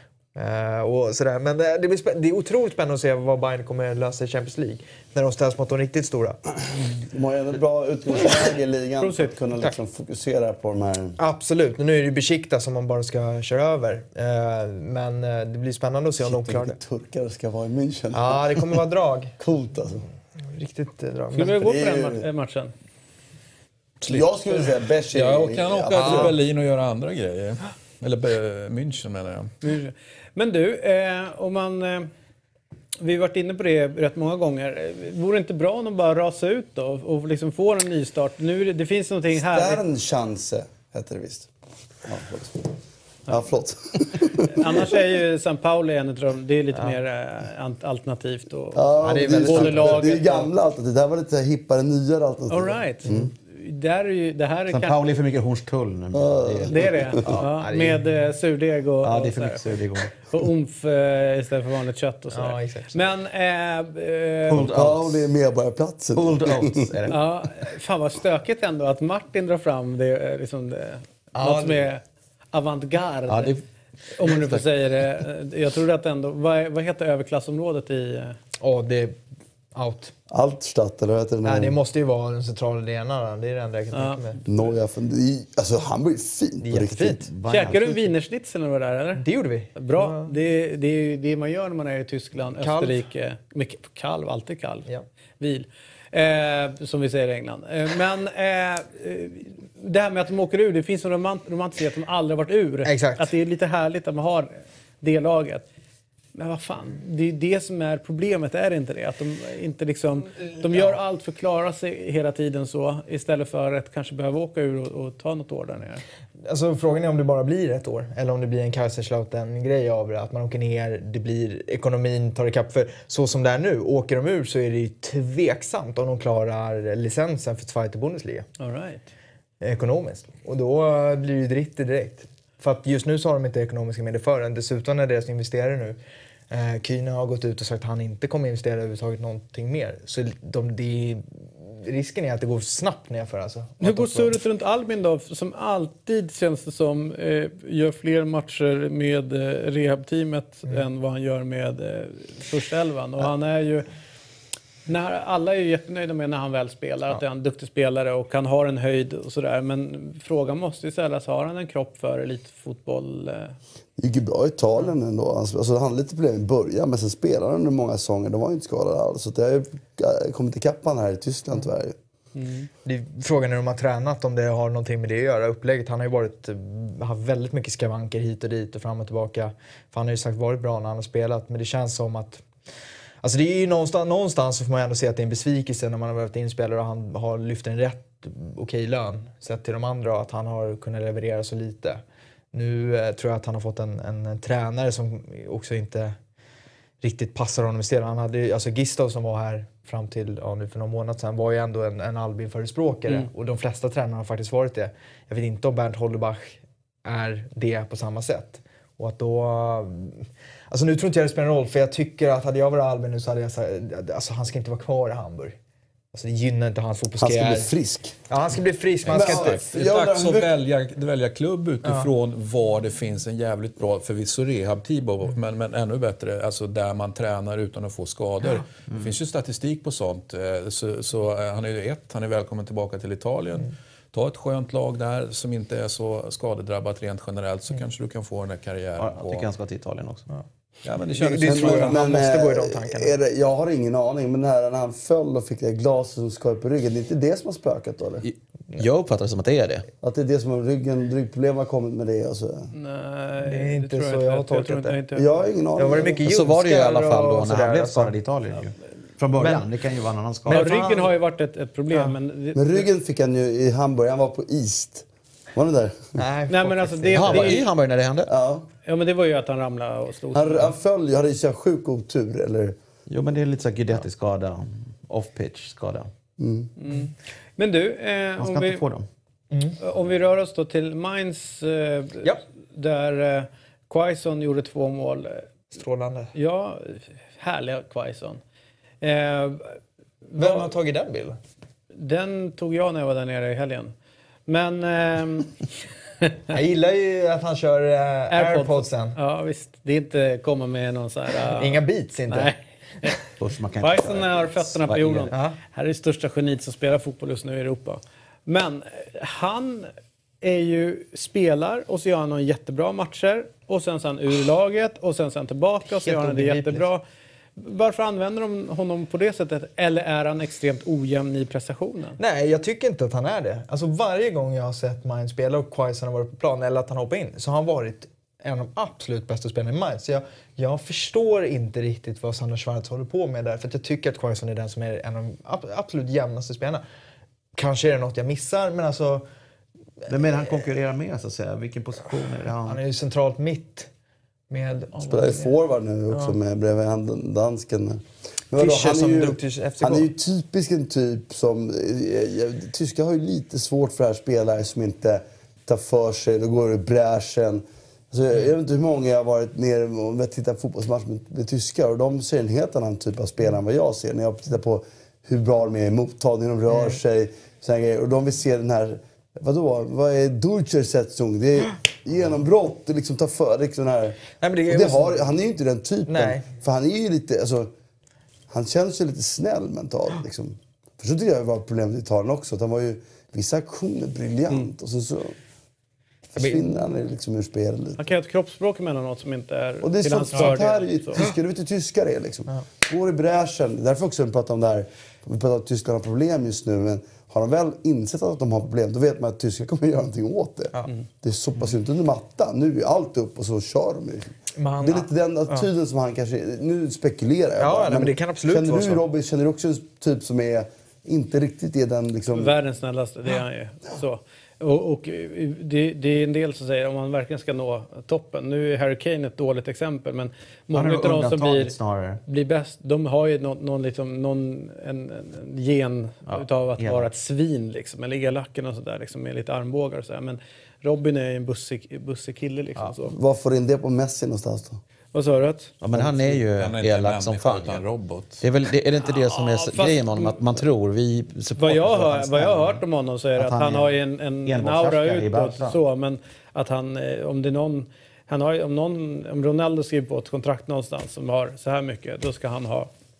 Uh, och sådär. Men det, det, blir det är otroligt spännande att se vad Bayern kommer lösa i Champions League. När de ställs mot de riktigt stora. De har ju ändå bra utgångsläge i ligan för att kunna liksom fokusera på de här... Absolut. Nu är det ju Besiktas som man bara ska köra över. Eh, men eh, det blir spännande att se om de klarar det. Turkar ska vara i München. Ja, det kommer vara drag. Coolt alltså. Riktigt eh, drag. Men, vi gå på det är den ju- ma- matchen? Jag skulle säga Becher. Jag kan åka till Berlin och göra andra grejer. Eller München menar jag. Men du, eh, om man... Eh, vi har varit inne på det rätt många gånger. Vore det inte bra om de bara rasar ut då och liksom får en nystart? Nu, det, det finns någonting här. Sternchance heter det visst. Ja, förlåt. Ja, förlåt. Annars är ju San Pauli en av. Det är lite mer eh, alternativt. Och, Ja, det är det, Både laget det är gamla alternativ. Det här var lite hippare, nyare alternativ. All right. Där är ju, det här är San kanske... Pauli är för mycket Hornstull nu. Det är, Det det? Ja, med eh, surdeg och, ja, det är för mycket surdeg och... och umf eh, istället för vanligt kött och sådär. Ja, exakt. Men... Eh, eh, Ja, det är Medborgarplatsen. Pulled oats är det. Ja, fan vad stökigt ändå att Martin drar fram det, eh, liksom det, Ja, något som är avantgarde. Ja, det, Om man nu får säga det. Jag tror att ändå... Vad, vad heter överklassområdet i... eh, Åh, det out. Altstadt, eller vad heter det? Nej, det måste ju vara den centrala arenan. Det är det enda jag kan Ja. tänka mig. Är, alltså är fint Det är på riktigt. Käkade du en wienerschnitzel när du var där eller? Det gjorde vi. Bra. Det, det är ju det man gör när man är i Tyskland, Kalv. Österrike. Mycket, kalv, alltid kalv. Ja. Vil. Eh, som vi säger i England. Eh, men eh, det här med att de åker ur, det finns en romant romantisk att de aldrig varit ur. Exakt. Att det är lite härligt att man har det laget. Men vad fan, det är det som är problemet, är det inte det? Att de inte liksom... De gör allt för att klara sig hela tiden så istället för att kanske behöva åka ur och, och ta något år där nere. Alltså, frågan är om det bara blir ett år eller om det blir en Kaiserslautern-grej av det. Att man åker ner, det blir, ekonomin tar ikapp. För så som det är nu, åker de ur så är det ju tveksamt om de klarar licensen för Zweite Bundesliga All right. ekonomiskt. Och då blir det ju dritt direkt. För att just nu så har de inte ekonomiska medel för den. Dessutom är deras investerare nu eh, Kühne har gått ut och sagt att han inte kommer investera överhuvudtaget någonting mer. Så de, det, risken är att det går snabbt nerför alltså. Hur de går surret runt Albin då? Som alltid känns det som eh, gör fler matcher med eh, rehabteamet Mm. än vad han gör med eh, första elvan. Och han är ju... När, alla är ju jättenöjda med när han väl spelar, att han är en duktig spelare och han har en höjd och sådär. Men frågan måste ju ställas, har han en kropp för elitfotboll? Eh? Det gick ju bra i Italien ändå. Alltså, han hade lite problem i början, men sen spelade han under många säsonger. De var ju inte skadade alls. Så det har ju eh, kommit ikapp han här i Tyskland tyvärr. Det är, frågan är om han har tränat, om det har någonting med det att göra. Upplägget, han har ju varit, eh, haft väldigt mycket skavanker hit och dit och fram och tillbaka. För han har ju sagt varit bra när han har spelat, men det känns som att Alltså det är ju någonstans, någonstans så får man ändå se att det är en besvikelse när man har behövt inspelare och han har lyft en rätt okej lön sett till de andra och att han har kunnat leverera så lite. Nu eh, tror jag att han har fått en, en, en tränare som också inte riktigt passar honom i spelet. Han hade, alltså Gistav som var här fram till ja, nu för någon månad sedan var ju ändå en, en Albin-förespråkare och de flesta tränarna har faktiskt varit det. Jag vet inte om Bernt Hollerbach är det på samma sätt. Och att då... Alltså nu tror inte jag det spelar någon roll för jag tycker att hade jag varit Albin nu så hade jag sagt alltså han ska inte vara kvar i Hamburg. Alltså det gynnar inte hans Han fotbollskarriär. ska bli frisk. Ja, han ska bli frisk men han ska Men, inte... Det är Jag dags att välja, välja klubb utifrån var det finns en jävligt bra, förvisso rehab-Tibo, men, men ännu bättre, alltså där man tränar utan att få skador. Det finns ju statistik på sånt. eh, Så, så eh, han är ju ett, han är välkommen tillbaka till Italien. Ta ett skönt lag där som inte är så skadedrabbat rent generellt så kanske du kan få den där karriären. Ja, jag på- tycker han ska till Italien också. Ja, men det Det- kändes det som tror jag. Han måste eh, gå i de tankarna. Är det, jag har ingen aning, men när, han föll och fick det glaset som skar på ryggen, det är inte det som har spökat då? Eller? Jag uppfattar det som att det är det. Att det är det som har ryggen, ryggproblem har kommit med det? Alltså. Nej, Det är inte tror så inte. jag har tror tolkat inte- det. inte- Jag har ingen aning. Det har varit mycket Så var det ju i alla fall då när han blev alltså. skadad i Italien. Ju. Från början. Men- det kan ju vara en annan Ja, skada. Men ryggen har ju varit ett, ett problem. Men, det, Men ryggen fick han ju i Hamburg. Han var på East. Var han där? Nej, Nej, men alltså det, han var i Hamburg när det hände. Ja. ja, men det var ju att han ramlade och stod. Han, han föll ju. Hade ju så sjuk otur. Eller? Jo, men det är lite så Guidetti-skada. Off-pitch-skada. Men du, eh, Han ska om, vi, få dem. om vi rör oss då till Mainz eh, Ja. där eh, Quaison gjorde två mål. Strålande. Ja, härliga Quaison. Eh, Vem har tagit den bilden? den tog jag när jag var där nere i helgen. Men... ehm, Jag gillar ju att han kör uh, Airpods. airpodsen. ja, visst. Det är inte komma med någon sån här... eh, Inga beats inte. Nej. Quaison har fötterna på jorden. det? Ja. Här är det största geniet som spelar fotboll just nu i Europa. Men eh, han är ju spelar och så gör han några jättebra matcher och sen så är han ur laget och sen så är han tillbaka och så Helt gör han det jättebra. Varför använder de honom på det sättet? Eller är han extremt ojämn i prestationen? Nej, jag tycker inte att han är det. Alltså varje gång jag har sett Mainz spela och Quaison har varit på plan eller att han hoppar in så har han varit en av de absolut bästa spelarna i Mainz. Så jag, jag förstår inte riktigt vad Sander Schwarz håller på med där för att jag tycker att Quaison är den som är en av de ab- absolut jämnaste spelarna. Kanske är det något jag missar men alltså Vem är det han konkurrerar med så att säga? Vilken position är det han? han är ju centralt mitt. Med, Spelar ju forward nu också med, bredvid han, dansken. Men vadå, Fischer han är ju. Han är ju typisk en typ som... eh, eh, Tyskar har ju lite svårt för det här spelare som inte tar för sig, då går det i bräschen. Alltså, jag vet inte hur många jag har varit nere och tittat på fotbollsmatch med, med tyskar och de ser en helt annan typ av spelare än vad jag ser. När jag tittar på hur bra de är i mottagning, de rör sig. såna grejer. Och de vill se den här... Vadå? Vad är Durchsetzung? Det är genombrott, det liksom tar för. Liksom här, Nej, men det är- och det har, han är ju inte den typen. Nej. För han är ju lite... Alltså, han känns ju lite snäll mentalt. Liksom. För så tycker jag var problemet i Italien också. Att han var ju vissa aktioner briljant och så, så försvinner han liksom ur spelet lite. Han kan ha ett kroppsspråk emellanåt som inte är Och det är sånt, sånt här är Så. tyskar. Du vet hur tyskar är liksom. Går i bräschen. Därför också vi pratar om det här. Vi pratar om att Tyskland har problem just nu. Men har de väl insett att de har problem, då vet man att tyskar kommer att göra någonting åt det. Mm. Det sopas ju inte under mattan. Nu är allt upp och så kör de ju. Men han- det är lite den attityden som han kanske... Nu spekulerar jag Ja, bara, nej, men det kan absolut känner vara du. Robin, känner du också en typ som är inte riktigt är den liksom... Världens snällaste, det är han ju. Så. Och, och eh, det, det är en del som säger om man verkligen ska nå toppen. Nu är Harry Kane ett dåligt exempel men många av de som blir, snarare. blir bäst, de har ju någon, någon, liksom, någon en, en gen Ja, utav att elak. vara ett svin liksom, eller elak och sådär liksom, med lite armbågar och sådär. Men Robin är ju en bussig, bussig kille liksom. Så. Vad får in det på Messi någonstans då? Vad sa du? Att? Ja, men han är ju Han är elak som fan. utan robot. Det är, väl, det, är det inte det som är Ja, grejen med honom? Att man tror, vi Vad jag, hör, vad jag har hört om honom så är det Att att han han, är har ju en, en, en aura utåt. Så, men att han, eh, om det är någon, han har, om, någon, om Ronaldo skriver på ett kontrakt någonstans som har så här mycket, då ska han ha